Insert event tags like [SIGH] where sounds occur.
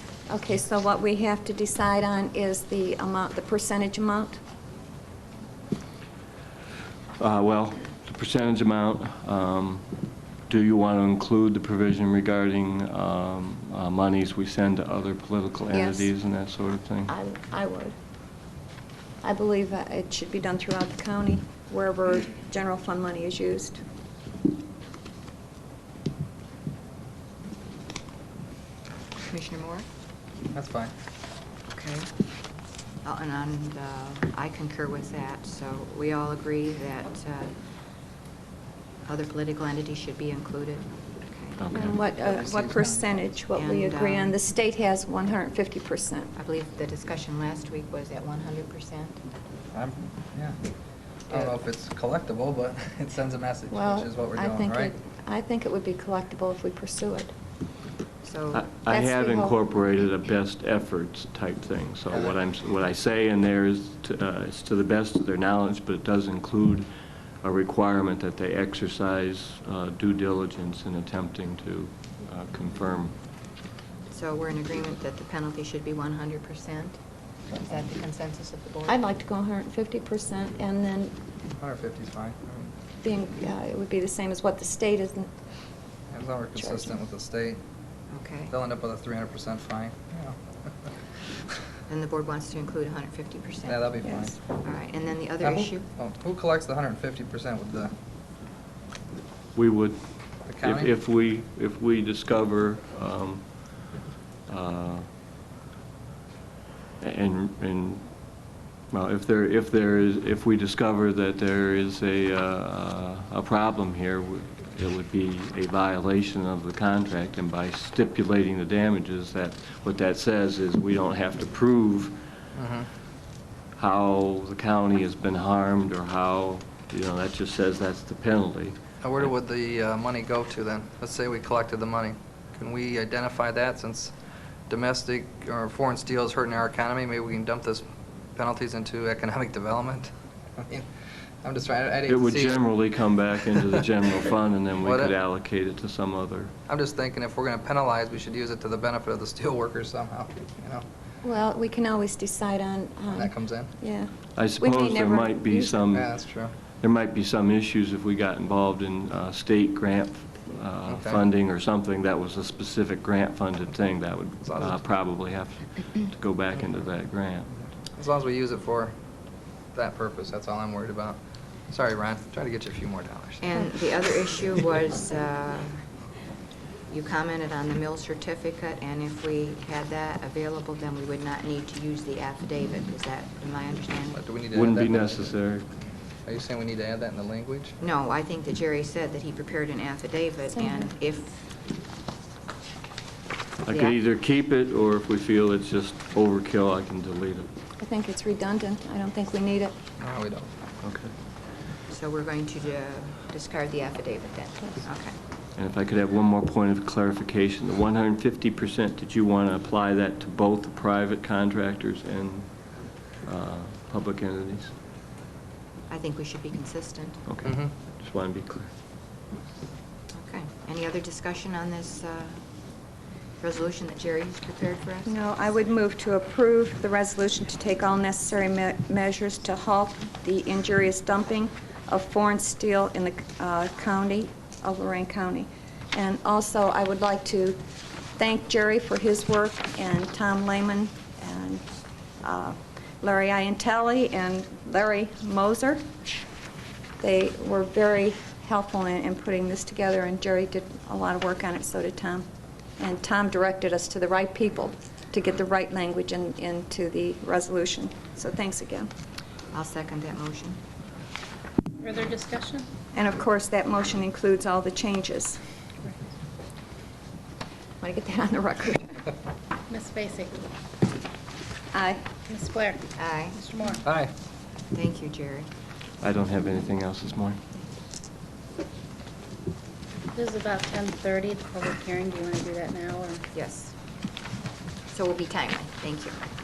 Okay, so what we have to decide on is the amount, the percentage amount? Uh, Well, the percentage amount, um, do you want to include the provision regarding um, uh, monies we send to other political Yes. entities and that sort of thing? I, I would. I believe that it should be done throughout the county, wherever general fund money is used. Commissioner Moore? That's fine. Okay. Uh, And I'm, uh, I concur with that, so we all agree that uh, other political entities should be included. Okay. Okay. And what, uh, what percentage, what we And, agree on, um, the state has 150%. I believe the discussion last week was at 100%. I'm, yeah. I don't know if it's collectible, but [LAUGHS] it sends a message, Well, which is what we're I doing, think right? it- I think it would be collectible if we pursue it. I- So, I That's have the whole- incorporated a best efforts type thing, so what I'm, what I say in there is, to- uh, is to the best of their knowledge, but it does include a requirement that they exercise uh, due diligence in attempting to uh, confirm. so we're in agreement that the penalty should be 100%? Is that the consensus of the board? I'd like to go 150%, and then 150 is fine. I mean, being, uh, it would be the same as what the state is, As long as we're consistent with the state, Okay. they'll end up with a 300% fine. Yeah. [LAUGHS] And the board wants to include 150%? Yeah, that'll be fine. Yes. All right, and then the other Now, who- issue? oh, Who collects the 150% with the, We would, The if- county? if we, if we discover um, uh, and, and, well, if there, if there is, if we discover that there is a, uh, a problem here, we- it would be a violation of the contract, and by stipulating the damages, that, what that says is we don't have to prove Mhm. how the county has been harmed, or how, you know, that just says that's the penalty. Now, where would the uh, money go to then? Let's say we collected the money. Can we identify that since domestic or foreign steel is hurting our economy? Maybe we can dump those penalties into economic [LAUGHS] development? I mean, I'm just trying, I It didn't would see. generally come back into the [LAUGHS] general fund, and then we What could I- allocate it to some other. I'm just thinking if we're going to penalize, we should use it to the benefit of the steelworkers somehow, [LAUGHS] you know? well, we can always decide on. When on- that comes in. Yeah. I suppose there never might be use it. some, Yeah, that's true. there might be some issues if we got involved in uh, state grant uh, Okay. funding or something that was a specific grant-funded thing, that would As long as uh, it's- probably have to go back into that grant. As long as we use it for that purpose, that's all I'm worried about. Sorry, Ron, trying to get you a few more dollars. And the other issue was, uh, you commented on the mill certificate, and if we had that available, then we would not need to use the affidavit. Is that, am I But understanding? Do we need to add Wouldn't that be in the- necessary. Are you saying we need to add that in the language? No, I think that Jerry said that he prepared an affidavit, and if... I Yeah. could either keep it, or if we feel it's just overkill, I can delete it. I think it's redundant. I don't think we need it. No, [LAUGHS] we don't. Okay. So we're going to uh, discard the affidavit then? Okay. And if I could have one more point of clarification, the 150%, did you want to apply that to both the private contractors and uh, public entities? I think we should be consistent. Okay, Mhm. just want to be clear. Okay. Any other discussion on this uh, resolution that Jerry's prepared for us? No, I would move to approve the resolution to take all necessary me- measures to halt the injurious dumping of foreign steel in the uh, county, of Lorraine County. And also, I would like to thank Jerry for his work, and Tom Lehman, and uh, Larry Iantelli, and Larry Moser. They were very helpful in in putting this together, and Jerry did a lot of work on it, so did Tom. And Tom directed us to the right people to get the right language in- into the resolution. So thanks again. I'll second that motion. Further discussion? And of course, that motion includes all the changes. Want to get that on the [LAUGHS] record? Ms. Vacy? Aye. Ms. Blair? Aye. Mr. Moore? Aye. Thank you, Jerry. I don't have anything else this morning. This is about 10:30, the public hearing. Do you want to do that now, or? Yes. So we'll be timely. Thank you.